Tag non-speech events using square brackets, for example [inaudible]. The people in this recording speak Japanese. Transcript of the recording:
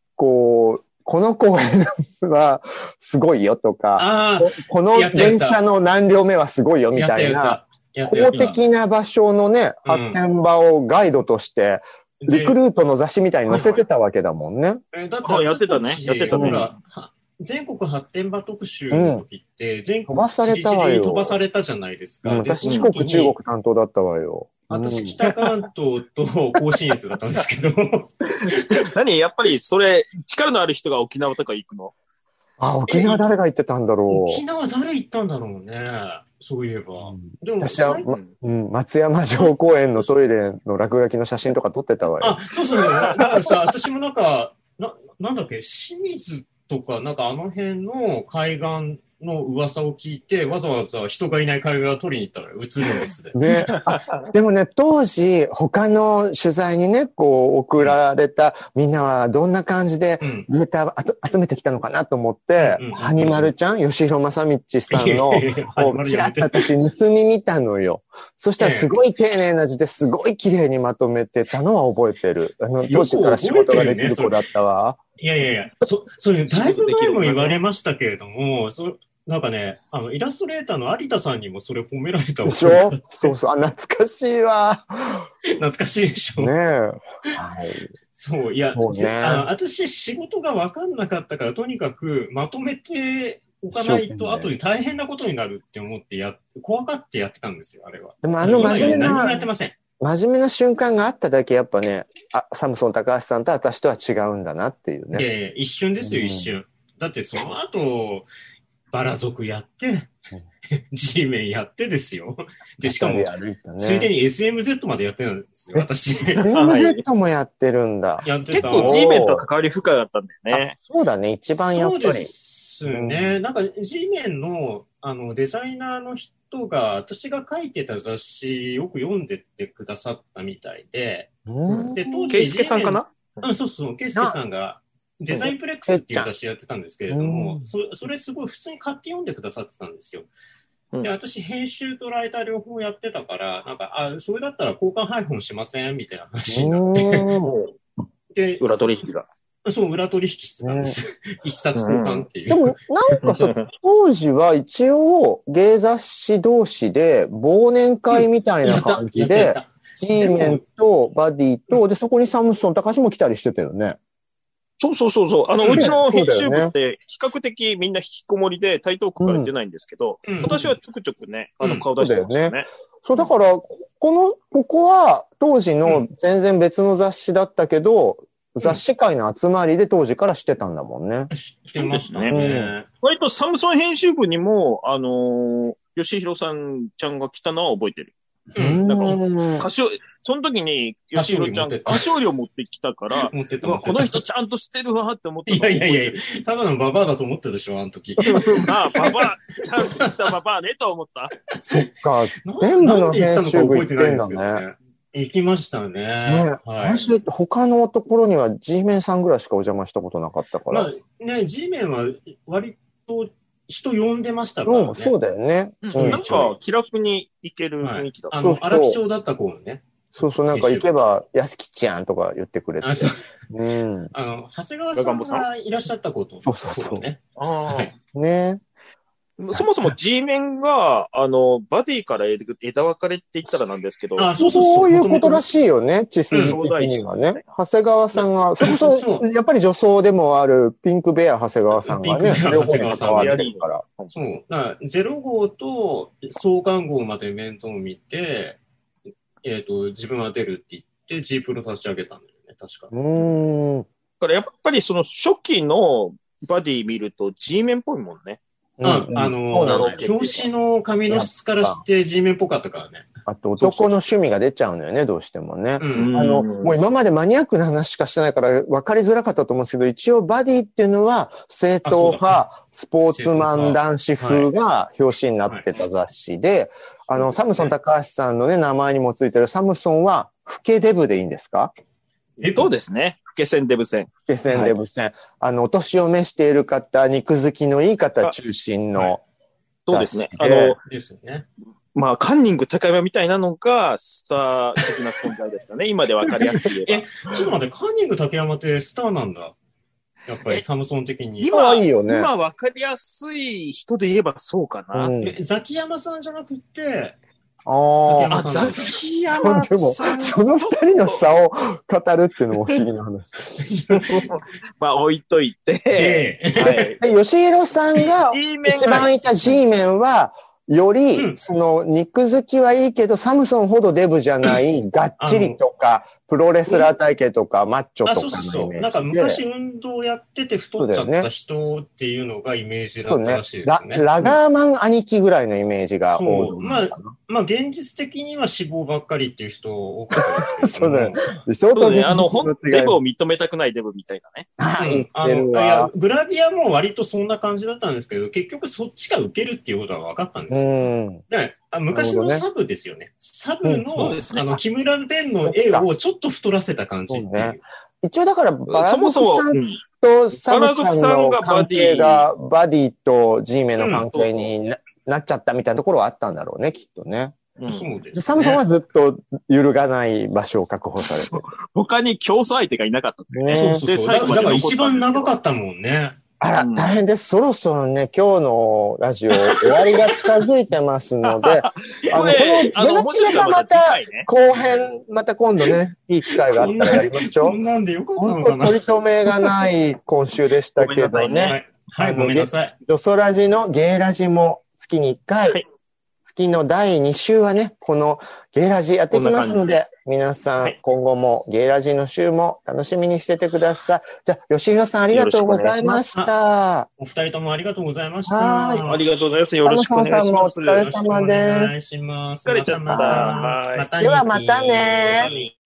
こう、この公園はすごいよとか、あここのやったやっ電た車の何両目はすごいよあ、みやったたいやっな、た。やったや公った。的な場所のね、う発ん展場をガイドとして、リクルートの雑誌みたいに載せてたわけだもんね。えだっあやってたね私ちやってたねほら、は全国発展場特集の時って、全国飛ばされたわよ一時的に飛ばされたじゃないですうか。んで私、そ四の時国、に中国担当だったわよ。う私、ん北関東と甲信越だったんですけ [laughs] ど、何やっぱりそれ、力のある人が沖縄とか行くのあ、沖縄誰が行ってたんだろ沖縄誰行ったんだろうね。そういえば。でも、私は最まう。うん、松山城公園のトイレの落書きの写真とか撮ってたわよ。あ、そうそうそう。だか [laughs] らさ、私もなんか、な、なんだっけ、清水とか、なんかあの辺の海岸の噂を聞いて、わざわざ人がいない海岸を取りに行ったら映るんですで。ね、あでもね、当時、他の取材にね、こう、送られた、みんなはどんな感じで、うん。データあと集めてきたのかなと思ってうんうんう、んはにまるちゃん、吉弘正道さん [laughs] の、こう、ちらっとやめて私、盗み見たのよ。そしたら、すごい丁寧な字ですごい綺麗にまとめてたのは覚えてる。あの、よ当く時から仕事ができる子だったわ。いやいやいや、そ、そういう、だいぶ前も言われましたけれども、そなんかね、あの、イラストレーターの有田さんにもそれ褒められたでしょそうそう。あ、懐かしいわ。懐かしいでしょ、ねえ。はい。そう、いや、そうねであの私、仕事が分かんなかったから、とにかくまとめておかない一生懸と、命後で大変なことになるって思ってやっ、怖がってやってたんですよ、あれは。でもあの今真面目や何もやなって、ません。真面目な瞬間があっただけ、やっぱね、あ、サムソン高橋さんと私とは違うんだなっていういね。やいや一瞬ですよ、うん一瞬。だって、その後、バラ族やってうん、 G メンやってですよ。で、しかも、歩いたついでね。に SMZ までやってたんですよ、え [laughs] 私。 MZ もやってるんだ。やって結た。構 G メンとは関わり深かったんだよね。そうだね、一番やっそうぱでり。すね。なんか G メンのあのデザイナーの人が私が書いてた雑誌よく読んでってくださったみたいで、うんで当時ケイスケさんかなうん、そうそう、ケイスケさんがデザインプレックスっていう雑誌やってたんですけれどうもん、そそれすごい普通に買って読んでくださってたんですよ。うんで、私編集とライター両方やってたから、なんか、あ、それだったら交換配本しませんみたいな話になっうんて、裏取引が。そう、裏取引してたんです。 [laughs] 一冊交換っていう。でも、なんかさ、当時は一応、芸雑誌同士で、忘年会みたいやなった感じやったやでった、 G メンとバディと、で、そこにサムソン、高橋も来たりしてたよね。そうそうそうそう。あの、うんうちのそう編だ集よね部って、比較的みんな引きこもりで、台東区から出ないんですけど、うん私はちょくちょくね、あうの、ん顔出してましたよね。そう、だから、ここの、ここは、当時うのん全然別の雑誌だったけど、雑誌界の集まりで当時からしてたんだもんね。知ってましたね。そうです割とサムソン編集部にも、あのー、吉弘さんちゃんが来たのは覚えてる。う。うんん。なんかうん歌唱、その時に吉弘ちゃん、菓歌唱料持ってきたから、 [laughs] 持ってたうわこの人持ってちゃんとしてるわって思ったたいのを覚やえいてやる。いやいや、ただのババアだと思ったでしょ、あの時。ま [laughs] あ、ババア、ちゃんとしたババアねとは思った。そっか。なん全部のなんで言ったのか覚えてないんですけど編集部ね。行きましたね。ねはい。私、他のところには G メンさんぐらいしかお邪魔したことなかったから。まあ、ね、G メンは割と人呼んでましたからうね。ん、そうだよね。うそうんなんか、気楽に行ける雰囲気だった。あそのう、そう荒木町だった子もね。そうそう、なんか行けば、やすきちゃんとか言ってくれてあ。そううん。あの、長谷ガガン川ボささんんがいらっしゃったこと。そうそうそうね。ああはいねそもそも G メンが、あの、バディから枝分かれって言ったらなんですけど、あ、そうそうそう。そういうことらしい。しいよね、地筋的にはね。長谷川さんが、それこそそ、やっぱり女装でもあるピンクベア長谷川さんがね、ピンクベア長谷川さん両方がにや関りわってるから。そう。だから0号と相関号まで面倒を見て、えっ、と、自分は出るって言って、G プロ立ち上げたんだよね、確かう。ーん。だからやっぱりその初期のバディ見ると G メンっぽいもんね。あう、んあそうのなのよ表紙の紙の質からして G 面っぽかったからね。あと男の趣味が出ちゃうのよね、どうしてもね。うん。あの、うんもう今までマニアックな話しかしてないから分かりづらかったと思うんですけど、一応バディっていうのは正統派、スポーツマン男子風が表紙になってた雑誌で、あの、サムソン高橋さんのね、名前にもついてるサムソンは、老けデブでいいんですかえどうですね不け線デブ線。老け線デブ線。あの、お年を召している方、肉好きのいい方中心の、はそうですね。えあえの、ですよね。まあ、カンニング高山みたいなのが、スター的な存在 [laughs] ですよね。今でわかりやすく言えば。ちょっと待って、カンニング竹山ってスターなんだ。やっぱりサムソン的に。可今、愛いよね今わかりやすい人で言えばそうかな。うん、えザキヤマさんじゃなくて、ああ。あ、ザキヤマでも、さん。その二人の差を語るっていうのも不思議な話。 [laughs] まあ、置いといて。で、はい。で吉弘さんが G メン一が、番いた G メンは、より、うんその、肉好きはいいけど、サムソンほどデブじゃない、がっちりとか、プロレスラー体型とか、マッチョあ、とそうかそうのそイう。メージで。なんか昔運動やってて太っちゃった人っていうのがイメージだそっうたねらしいですラ。ね。ラガーマン兄貴ぐらいのイメージが多いそうまあまあ現実的には脂肪ばっかりっていう人多かったですけ [laughs] そどうもだそうよで相当ね、あの、ほんデブブを認めたくないデブみたいなね。はい、言っあてるのいやわ。グラビアも割とそんな感じだったんですけど、結局そっちが受けるっていうことは分かったんでうすよ。ん。だからあ昔なるのほどねサブですよね。サブうんの,、そうですねあの木村弁の絵をちょっと太らせた感じっていう。そうね一応だから、バラそもドそも、さうんんとサムバラドさんのさんがバ関ディ係が、バディと G メンの関係にな,、なっちゃったみたいなところはあったんだろうね、きっとね。うんそうです、でね。サムソンはずっと揺るがない場所を確保されて他に競争相手がいなかった。る。そねう、そうでそう。最後まだだでから残った一番長かったもんね。あら、うん大変です。そろそろね、今日のラジオ終わりが近づいてますの [laughs] で、あの、ここれ、あの、の、目面白立いのちがはままた次た回ね。後編、また今度ね、いい機会があったらやりましょこう。んなんでよかった本の当かにな。取り留めがない今週でしたけどごめんなさねは。い、はい、ごめんなさい。ドソラジのゲイラジも月に1回、はい月の第2週はね、このゲイラジやってきますので、皆さん、はい今後もゲイラジの週も楽しみにしててください。じゃあ、吉弘さんありがとうございました。お二人ともありがとうございました。はーいありがとうございます。よろしくお願いします。お疲れ様ですお願いします。疲れちゃったまはいまたではまたねまたね